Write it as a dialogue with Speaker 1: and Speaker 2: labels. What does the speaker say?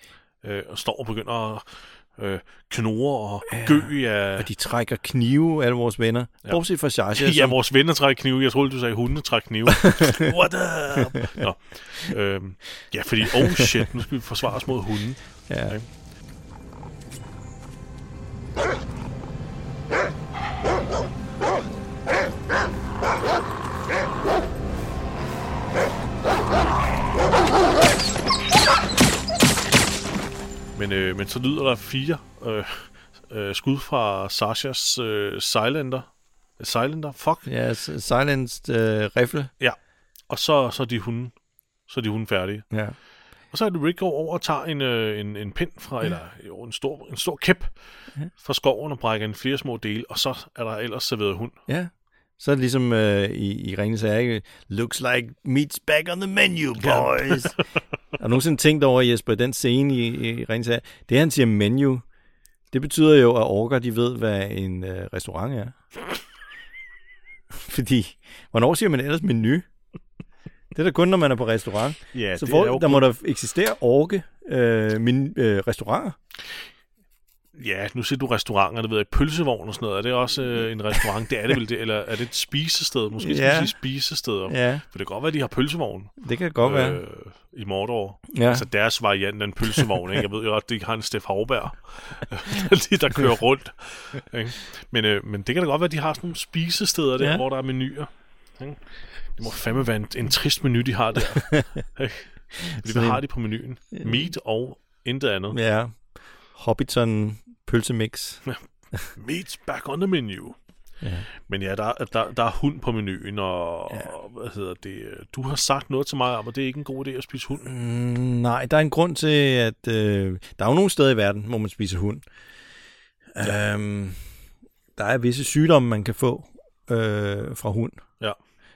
Speaker 1: Øh, og står og begynder at øh, knurre og
Speaker 2: Ja.
Speaker 1: gø af...
Speaker 2: Og de trækker knive, alle vores venner.
Speaker 1: Ja.
Speaker 2: Bortset fra Sasha,
Speaker 1: Ja,
Speaker 2: som,
Speaker 1: vores venner trækker knive. Jeg troede, du sagde, hunde trækker knive. What up? Nå. Øhm, ja, fordi, oh shit, nu skal vi forsvare os mod hunden.
Speaker 2: ja.
Speaker 1: Okay. Men, øh, men så lyder der fire øh, øh, skud fra Sashas øh, Silenter. Silenter? Fuck.
Speaker 2: ja, silenced øh, rifle.
Speaker 1: Og så, så er de hunde. Så er de hunde færdige.
Speaker 2: Ja.
Speaker 1: Og så er det Rick går over og tager en, øh, en, en pind fra, ja. eller jo, en stor, en stor kæp
Speaker 2: Ja.
Speaker 1: fra skoven og brækker en flere små dele, og så er der ellers serveret hund.
Speaker 2: ja. Så er det ligesom øh, i, i Ringens Herre? Looks like meat's back on the menu, boys. Har du nogensinde tænkt over, Jesper, den scene i, i Ringens Herre? Det, han siger menu, det betyder jo, at orker, de ved, hvad en øh, restaurant er. Fordi, hvornår siger man ellers menu? Det er da kun, når man er på restaurant.
Speaker 1: Ja,
Speaker 2: Så for, der må der eksistere orke øh, min, øh, restauranter.
Speaker 1: Ja, nu siger du restauranter, det ved jeg, pølsevogn og sådan noget. Er det også øh, en restaurant? Det er det vel det, eller er det et spisested? Måske skal
Speaker 2: Ja.
Speaker 1: vi sige spisesteder. Ja. For det kan godt være, at de har pølsevogn
Speaker 2: det kan godt være.
Speaker 1: øh, i Mordor.
Speaker 2: Ja.
Speaker 1: Altså deres variant af en pølsevogn. Ikke? Jeg ved jo godt, de har en Steff Havberg, lige der kører rundt. Ikke? Men, øh, men det kan da godt være, at de har sådan nogle spisesteder der,
Speaker 2: Ja.
Speaker 1: hvor der er menuer. Ikke? Det må fandme være en, en trist menu, de har der. Fordi, hvad har de på menuen? Meat og intet andet.
Speaker 2: Ja. Hobbiton pølsemix.
Speaker 1: Meat's back on the menu.
Speaker 2: Ja.
Speaker 1: Men ja, der, der, der er hund på menuen, og,
Speaker 2: Ja.
Speaker 1: og hvad hedder det? Du har sagt noget til mig om, at det er ikke en god idé at spise hund.
Speaker 2: Mm, nej, der er en grund til, at øh, der er jo nogle steder i verden, hvor man spiser hund. Ja. Øhm, der er visse sygdomme, man kan få øh, fra hund.
Speaker 1: Ja.